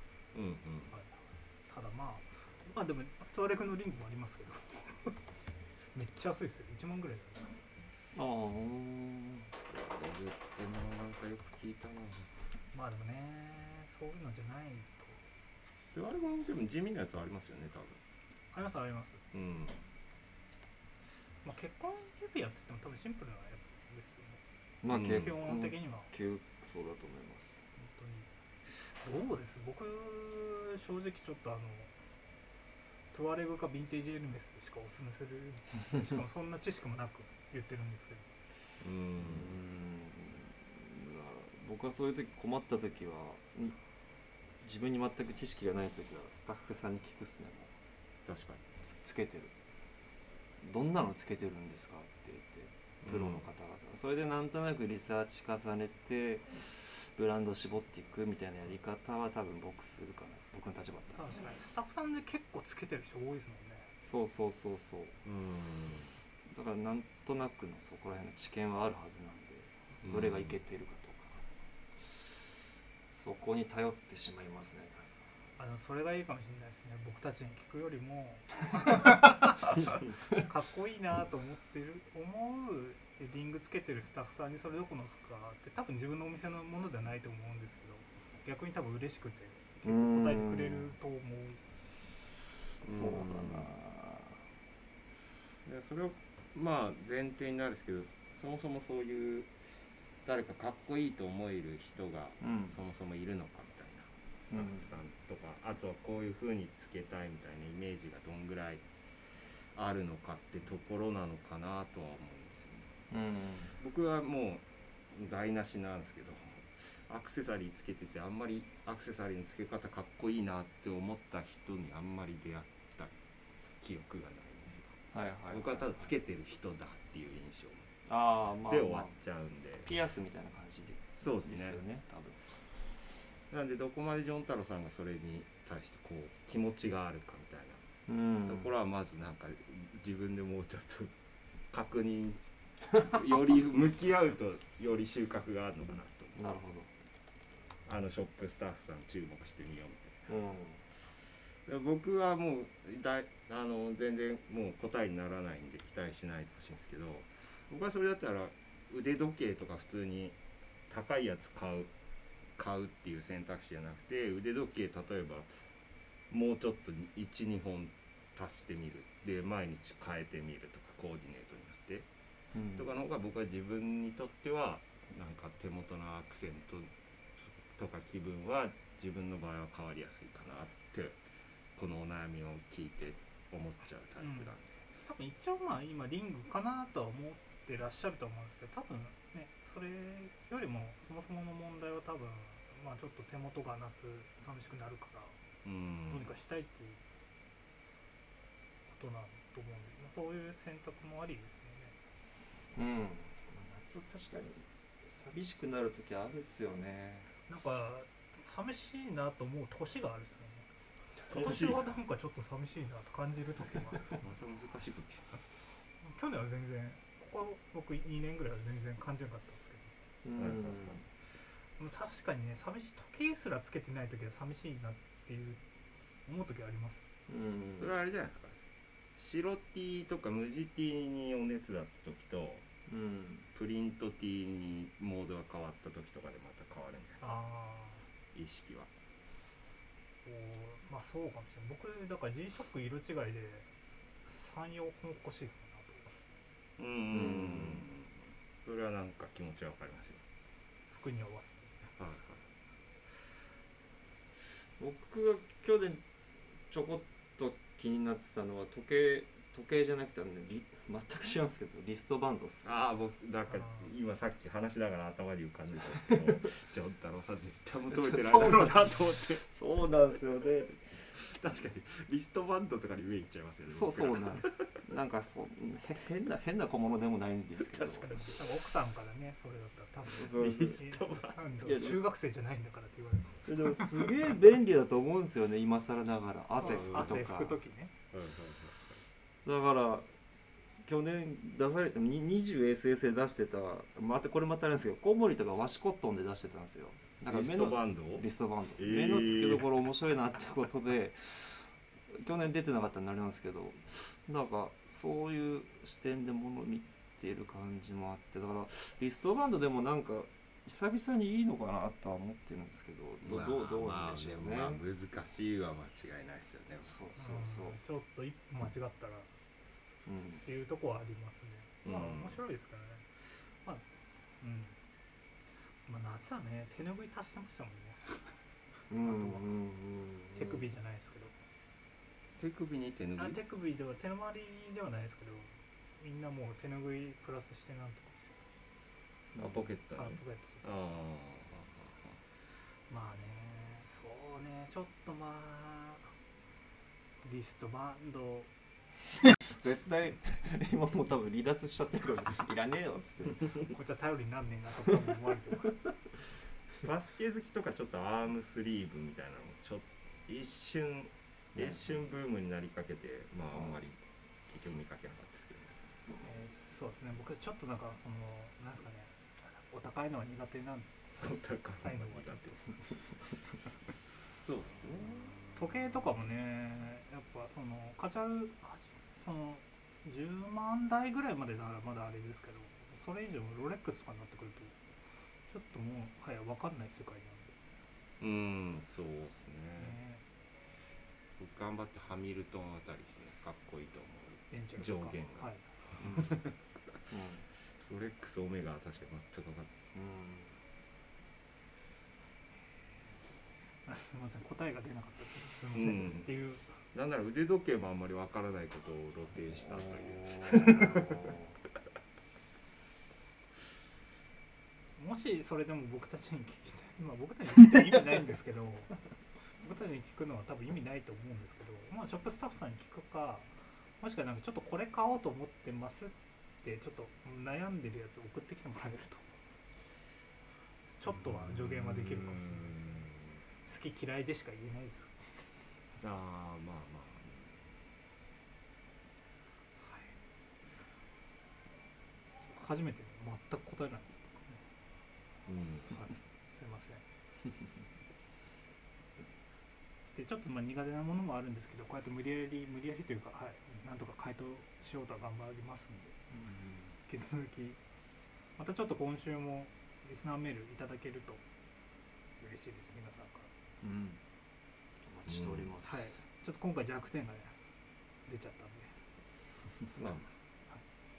うんうんはい、ただまあまあでもトワレグのリングもありますけど めっちゃ安いですよ1万ぐらいでありますああうんあれってもなんかよく聞いたなまあでもねそういうのじゃないとであれもでも地味なやつありますよね多ありますあります分うんまあ、結婚指輪って言っても多分シンプルなやつですよねまあうん結基本婚的には基本そうだと思います本当にどうです僕正直ちょっとあのトワレグかヴィンテージエルメスしかおすすめするしかもそんな知識もなく言ってるんですけどううんんだから僕はそういう時困った時はん自分に全く知識がない時はスタッフさんに聞くっすねもう確かつつけてるどんなのつけてるんですかって言ってプロの方々、それでなんとなくリサーチ重ねてブランド絞っていくみたいなやり方は多分僕するかな僕の立場だったら確かにスタッフさんで結構つけてる人多いですもんねそうそうそうそうにうんだからなんとなくのそこら辺の知見はあるはずなんでどれがいけてるかとか、そこに頼ってしまいますねあでもそれがいいかもしれないですね僕たちに聞くよりもかっこいいなと思ってる思うリングつけてるスタッフさんにそれどこのすかって多分自分のお店のものではないと思うんですけど逆に多分嬉しくて結構答えてくれると思うそうだなでそれをまあ前提になるんですけどそもそもそういう誰かかっこいいと思える人がうんそもそもいるのかみたいなスタッフさんとか、あとはこういう風につけたいみたいなイメージがどんぐらいあるのかってところなのかなとは思うんですよね。うん僕はもう台無しなんですけどアクセサリーつけててあんまりアクセサリーのつけ方かっこいいなって思った人にあんまり出会った記憶がないんですよ。はいはいい僕はただつけてる人だっていう印ああまあ、象で終まわあっ、ちゃうんで、ピアスみたいな感じでそうですねですよね多分なんでどこまでジョン太郎さんがそれに対してこう気持ちがあるかみたいなうんところはまずなんか自分でもうちょっと 確認より向き合うとより収穫があるのかなとなるほあのショップスタッフさん注目してみようみたいな。どうんで僕はもうだいあの全然もう答えにならないんで期待しないでほしいんですけど僕はそれだったら腕時計とか普通に高いやつ買う買うっていう選択肢じゃなくて腕時計例えばもうちょっと12本足してみるで毎日変えてみるとかコーディネートになっうてんとかの方が僕は自分にとってはなんか手元のアクセントとか気分は自分の場合は変わりやすいかなってこのお悩みを聞いて思っちゃうタイプなんで、多分一応まあ今リングかなとは思ってらっしゃると思うんですけど多分ねそれよりもそもそもの問題は多分まあちょっと手元が夏寂しくなるからうんどうにかしたいっていうことなんと思うんで、まあ、そういう選択もありですよねうん夏確かに寂しくなる時あるっすよねなんか寂しいなと思う年があるんですよね今年年 まはたなんかちょっと寂しいなと感じる時もあ る難しいこと去年は全然ここ僕2年ぐらいは全然感じなかったんですけどうはいはいでも確かにね寂しい時計すらつけてない時は寂しいなっていう思う時ありますうんそれはあれじゃないですか白 T とか無地 T にお熱だった時とうんプリント T にモードが変わった時とかでまた変わるんじゃないああですか意識はこうまあそうかもしれない僕だから G ショック色違いで34本欲しいですもんなうんそれはなんか気持ちはわかりますよ服に合わせてはいはい僕が去年ちょこっと気になってたのは時計時計じゃなくてあのねリ全く違うんですけどリストバンドっすああ僕なんかあー今さっき話しながら頭に浮かんでたんですけどジョン太郎さん絶対求めてないそうだ ろうなと思ってそうなんですよね確かにリストバンドとかに目いっちゃいますよねそうそう僕らなんですなんかそうへ変な変な小物でもないんですけど確かに多分奥さんからねそれだったら多分そうえリストバなんだいや中学生じゃないんだからって言われるでもすげえ便利だと思うんですよね今更ながら汗拭くとか汗拭く時ねうんうんだから去年出されたに 20SS で出してたまたこれまたあれなんですけどコウモリとかワシコットンで出してたんですよだかうんらリ目ストのバンドをリストバンド、えー目の付けどころ面白いなってことで去年出てなかったのにあれなんですけどなんかそういう視点でもの見てる感じもあってだからリストバンドでもなんか久々にいいのかなとは思ってるんですけどどどうどうなんでしょうね、まあまあでもまあ難しいは間違いないですよねそうそうそう、んちょっと一歩間違ったらっうん、ていうとこはありますねまあうん面白いですからねまあうんまあ夏はね手拭い足してましたもんねうんうんあとは手首じゃないですけど手首に手ぬぐあい手首では手の周りではないですけどみんなもう手拭いプラスしてなんとあポケットかあにポケットとかあまあねそうねちょっとまあリストバンド絶対今もう多分離脱しちゃってるからいらねえよっつってこいつは頼りになんねえなとかも思われてますあバスケ好きとかちょっとアームスリーブみたいなのもちょっと一瞬一瞬ブームになりかけてまああんまり結局見かけなかったですけどねえーそうですね僕ちょっとなんかそのなんですかねお高いのは苦手なんお高い最後までそうですね時計とかもねやっぱそのカチャルカチその10万台ぐらいまでならまだあれですけどそれ以上ロレックスとかになってくるとちょっともうはや分かんない世界なんで、うんそうですねね僕頑張ってハミルトンあたりですねかっこいいと思ベンチャー上限はがい、うロレックスオメガは確かに全く分かんなあいすみません答えが出なかったですすみません、っうんていうなんなら腕時計もあんまりわからないことを露呈したというも しそれでも僕たちに聞きたい、まあ、僕たちに聞いて意味ないんですけど僕たちに聞くのは多分意味ないと思うんですけど、まあ、ショップスタッフさんに聞くかもしくはなんかちょっとこれ買おうと思ってますっつってちょっと悩んでるやつ送ってきてもらえるとちょっとは助言はできるかもしれないですね好き嫌いでしか言えないですああまあまはい初めて全く答えないですねあうんはい、すいませんでちょっとまあ苦手なものもあるんですけどこうやって無理やり無理やりというか、はい、なんとか回答しようとは頑張りますんで引き続きまたちょっと今週もリスナーメールいただけると嬉しいです皆さんからお待ちしております。ちょっと今回弱点がね出ちゃったんでまあま